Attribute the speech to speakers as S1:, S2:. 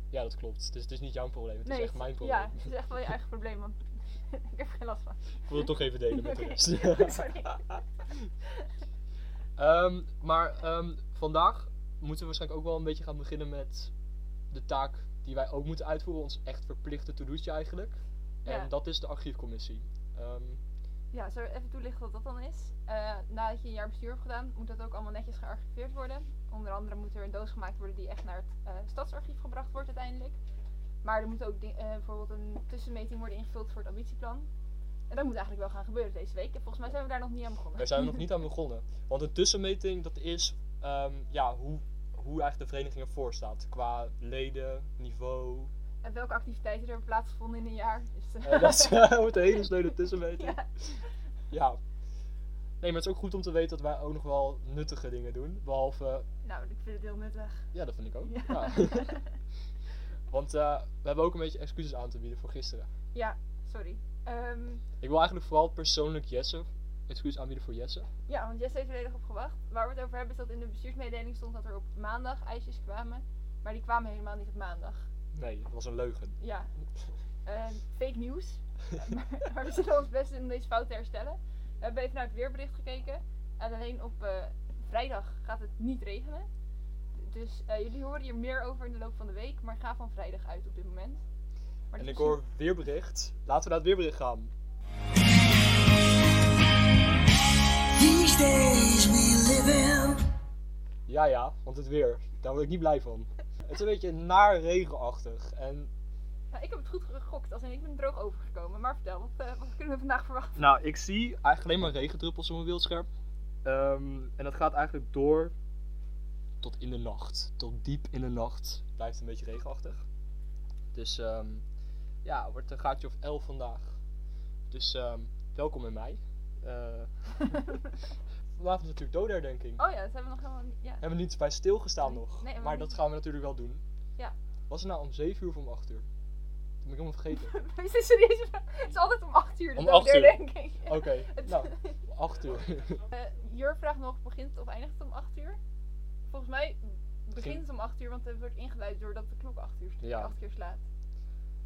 S1: Ja, dat klopt. Dus het is niet jouw probleem, het is echt mijn probleem.
S2: Ja, het is echt wel je eigen probleem. Want ik heb er geen last van.
S1: Ik wil het toch even delen met de
S2: Oké,
S1: rest.
S2: sorry.
S1: Ehm, maar ehm, vandaag moeten we waarschijnlijk ook wel een beetje gaan beginnen met de taak die wij ook moeten uitvoeren. Ons echt verplichte to-do'tje eigenlijk.
S2: Ja.
S1: En dat is de archiefcommissie. Ehm,
S2: Ja, zullen we even toelichten wat dat dan is? Eh, nadat je een jaar bestuur hebt gedaan, moet dat ook allemaal netjes gearchiveerd worden. Onder andere moet er een doos gemaakt worden die echt naar het eh, stadsarchief gebracht wordt uiteindelijk. Maar er moet ook di- eh, bijvoorbeeld een tussenmeting worden ingevuld voor het ambitieplan. En dat moet eigenlijk wel gaan gebeuren deze week. En volgens mij zijn we daar nog niet aan begonnen.
S1: Daar zijn we nog niet aan begonnen. Want een tussenmeting, dat is ehm, ja, hoe, hoe eigenlijk de vereniging ervoor staat. Qua leden, niveau.
S2: En welke activiteiten er hebben plaatsgevonden in een jaar. Dus, eh,
S1: Eh, dat is eh, wordt een hele snelle tussenmeting. Ja.
S2: ja.
S1: Nee, maar het is ook goed om te weten dat wij ook nog wel nuttige dingen doen. Behalve, eh,
S2: Nou, ik vind het heel nuttig.
S1: ja, dat vind ik ook.
S2: Ja.
S1: Ja. Want eh, we hebben ook een beetje excuses aan te bieden voor gisteren.
S2: ja, sorry. Ehm,
S1: Ik wil eigenlijk vooral persoonlijk Jesse, excuses aanbieden voor Jesse.
S2: Ja, want Jess heeft volledig op gewacht. Waar we het over hebben is dat in de bestuursmededeling stond dat er op maandag ijsjes kwamen. Maar die kwamen helemaal niet op maandag.
S1: Nee, dat was een leugen.
S2: Ja, eh, fake nieuws. maar, maar we zullen ons best doen om deze fout te herstellen. We hebben even naar het weerbericht gekeken. En alleen op eh, vrijdag gaat het niet regenen. Dus eh, jullie horen hier meer over in de loop van de week. Maar ga van vrijdag uit op dit moment. Maar
S1: En ik
S2: dat is- dus
S1: hoor weerbericht. Laten we naar het weerbericht gaan.
S3: These days we live in.
S1: Ja, ja, want het weer. Daar word ik niet blij van. Het is een beetje naar regenachtig. En...
S2: Nou, ik heb het goed gegokt. Als in, ik ben droog overgekomen. Maar vertel, wat, eh, wat kunnen we vandaag verwachten?
S1: Nou, ik zie eigenlijk alleen maar regendruppels op mijn beeldscherm. Ehm, en dat gaat eigenlijk door tot in de nacht. Tot diep in de nacht blijft het een beetje regenachtig. Dus ehm, ja, het wordt een gaatje of 11 vandaag. Dus ehm, welkom in mei. Eh vanavond is natuurlijk doderdenking.
S2: Oh ja, dat hebben we nog helemaal niet. Ja.
S1: We hebben niet bij stilgestaan
S2: Nee,
S1: nog.
S2: nee,
S1: maar
S2: helemaal
S1: dat
S2: niet.
S1: gaan we natuurlijk wel doen.
S2: Ja.
S1: Was het nou om 7 uur of om 8 uur? Dat ben ik helemaal vergeten.
S2: We zijn serieus, het is altijd om 8 uur. Dus
S1: Om
S2: ook
S1: acht
S2: daar
S1: uur.
S2: denk ik.
S1: Oké,
S2: Het-
S1: nou, 8 uur.
S2: Eh, Jur vraagt nog, begint het of eindigt het om 8 uur? Volgens mij begint het om 8 uur, want het wordt ingeleid doordat de klok 8 uur,
S1: Ja.
S2: 8 uur slaat.